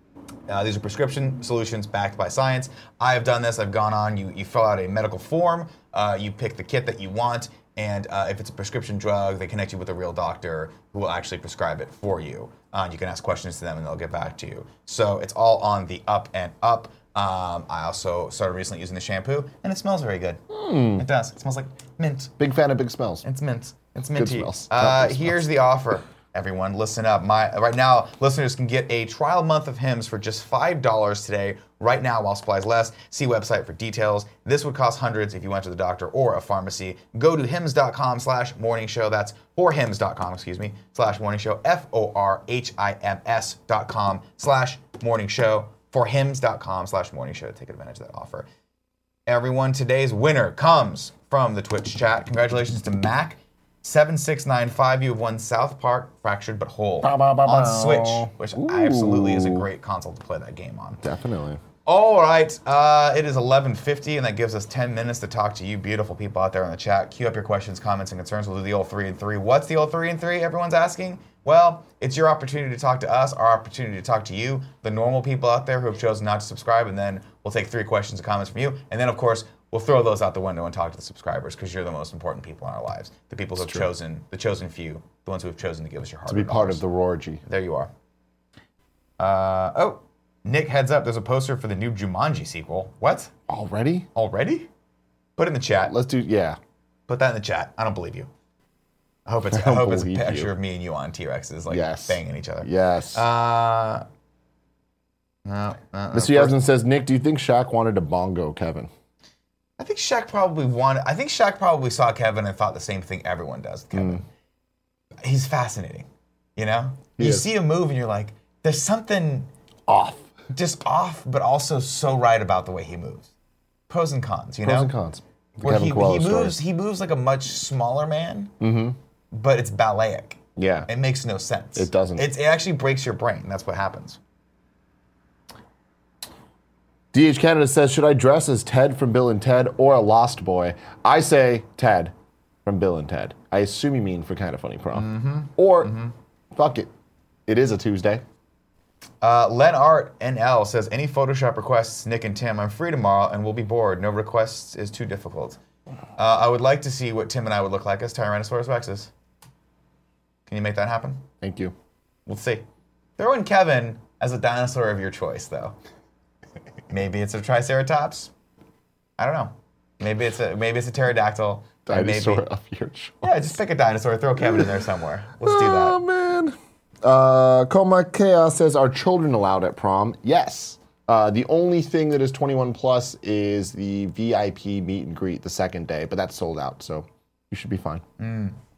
Uh, these are prescription solutions backed by science. I have done this. I've gone on. You, you fill out a medical form. Uh, you pick the kit that you want, and uh, if it's a prescription drug, they connect you with a real doctor who will actually prescribe it for you. Uh, you can ask questions to them, and they'll get back to you. So it's all on the up and up. Um, I also started recently using the shampoo, and it smells very good. It does. It smells like mint. Big fan of big smells. It's mint. It's minty. smells. Not Uh, good here's the offer, everyone. Listen up. My right now, listeners can get a trial month of Hims for just five dollars today. Right now, while supplies last. See website for details. This would cost hundreds if you went to the doctor or a pharmacy. Go to hims.com slash morning show. That's or hims.com, excuse me, slash morning show. F O R H I M S dot com slash morning show. For hims.com slash morning show. Take advantage of that offer everyone. Today's winner comes from the Twitch chat. Congratulations to Mac. 7695, you have won South Park Fractured But Whole ba, ba, on ba. Switch, which absolutely is a Ooh. great console to play that game on. Definitely. All right, uh, it is 11:50, and that gives us 10 minutes to talk to you, beautiful people out there in the chat. Queue up your questions, comments, and concerns. We'll do the old three and three. What's the old three and three? Everyone's asking. Well, it's your opportunity to talk to us, our opportunity to talk to you, the normal people out there who have chosen not to subscribe, and then we'll take three questions and comments from you, and then of course we'll throw those out the window and talk to the subscribers because you're the most important people in our lives, the people who have chosen, the chosen few, the ones who have chosen to give us your heart. to be part of the Roargy. There you are. Uh, oh, Nick heads up. There's a poster for the new Jumanji sequel. What? Already? Already? Put it in the chat. Let's do yeah. Put that in the chat. I don't believe you. I hope it's I, don't hope it's a believe picture you. of me and you on T Rexes like Yes. banging each other. Yes. Uh, no, no, no. Mr. Yasmin says, Nick, do you think Shaq wanted a bongo, Kevin? I think Shaq probably wanted. I think Shaq probably saw Kevin and thought the same thing everyone does. with Kevin, he's fascinating. You know, you Mm. is. see a move and you're like, there's something Off. just off, but also so right about the way he moves. Pros and cons, you Pros know. and cons. The Where Kevin he, Coelho he story. Mm-hmm. moves, he moves like a much smaller man, but it's balletic. Yeah. It makes no sense. It doesn't. It's, it actually breaks your brain. That's what happens. DH Canada says, should I dress as Ted from Bill and Ted or a Lost Boy? I say Ted from Bill and Ted. I assume you mean for kind of funny prom. Mm-hmm. Or fuck it, it is a Tuesday. Uh, Len Art NL says any Photoshop requests, Nick and Tim, I'm free tomorrow and we'll be bored. No requests is too difficult. Uh, I would like to see what Tim and I would look like as Tyrannosaurus Rexes. Can you make that happen? Thank you. We'll see. Throw in Kevin as a dinosaur of your choice, though. maybe it's a Triceratops. I don't know. Maybe it's a maybe it's a pterodactyl. and Dinosaur Maybe, of your choice. yeah, just pick a dinosaur. Throw Kevin in there somewhere. Let's do Oh that. man. Uh, Coma Chaos says, "Are children allowed at prom?" Yes. Uh, the only thing that is 21 plus is the VIP meet and greet the second day, but that's sold out, so you should be fine.